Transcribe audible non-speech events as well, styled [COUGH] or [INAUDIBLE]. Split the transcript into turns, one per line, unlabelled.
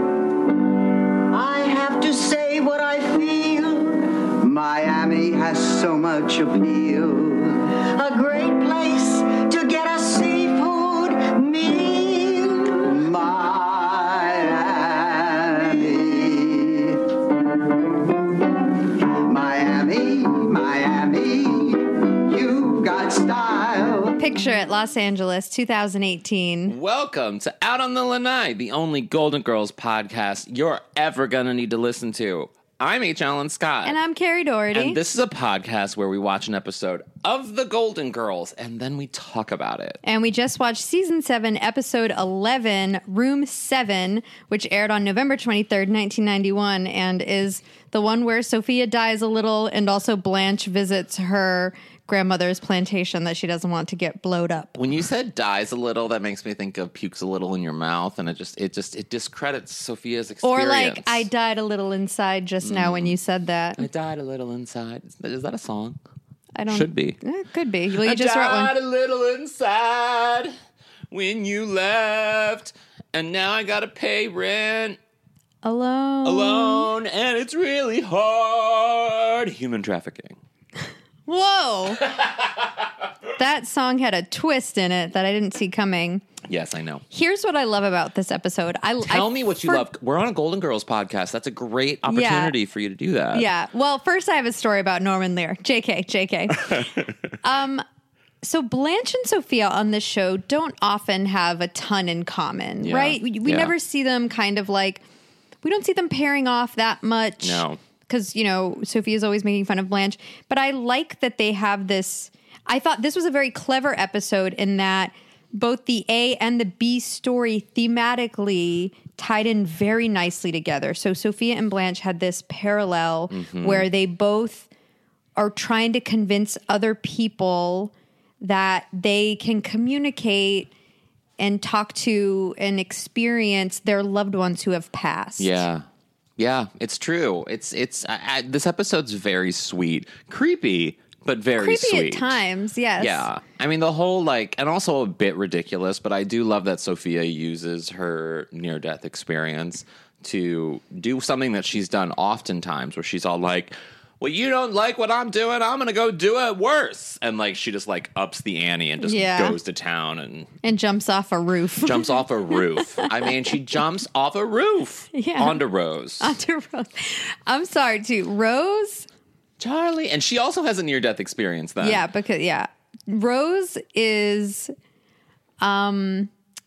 I have to say what I feel. Miami has so much appeal. A great place to get a seafood meal. Miami. Miami, Miami, you've got style.
Picture at Los Angeles 2018.
Welcome to Out on the Lanai, the only Golden Girls podcast you're ever going to need to listen to. I'm H. Allen Scott.
And I'm Carrie Doherty.
And this is a podcast where we watch an episode of The Golden Girls and then we talk about it.
And we just watched season 7, episode 11, Room 7, which aired on November 23rd, 1991, and is the one where Sophia dies a little and also Blanche visits her grandmother's plantation that she doesn't want to get blowed up.
When you said dies a little, that makes me think of pukes a little in your mouth, and it just it just it discredits Sophia's
Or,
experience. Mm.
like, I died a little inside just now when you said that.
I died a little inside. Is that a song?
I don't.
Should be.
Eh, could be. Well, you
I
just wrote one.
died a little inside when you left, and now I gotta pay rent
Alone.
alone, and it's really hard. Human trafficking. [LAUGHS]
Whoa! that song had a twist in it that I didn't see coming.
Yes, I know.
Here's what I love about this episode. I
Tell
I
me what you
for-
love. We're on a Golden Girls podcast. That's a great opportunity for you to do that.
Yeah. Well, first I have a story about Norman Lear. JK,
[LAUGHS]
JK. um so Blanche and Sophia on this show don't often have a ton in common,
Yeah.
right? We, we
Yeah.
never see them kind of like we don't see them pairing off that much.
No.
Cuz you know, Sophia's always making fun of Blanche, but I like that they have this I thought this was a very clever episode in that both the A and the B story thematically tied in very nicely together. So Sophia and Blanche had this parallel
Mm-hmm.
where they both are trying to convince other people that they can communicate and talk to and experience their loved ones who have passed.
Yeah. Yeah, it's true. It's it's I, I, this episode's very sweet, creepy, but very
Creepy
sweet.
at times, yes.
Yeah. I mean, the whole like, and also a bit ridiculous, but I do love that Sophia uses her near death experience to do something that she's done oftentimes where she's all like, well, you don't like what I'm doing. I'm going to go do it worse. And like, she just like ups the ante and just
Yeah.
goes to town and
And jumps off a roof.
jumps off a roof. I mean, she jumps off a roof
Yeah. Uh,
onto
[LAUGHS]
Rose.
onto Rose. I'm sorry, too. Rose.
Charlie. And she also has a near death experience then.
Yeah, because yeah, Rose is.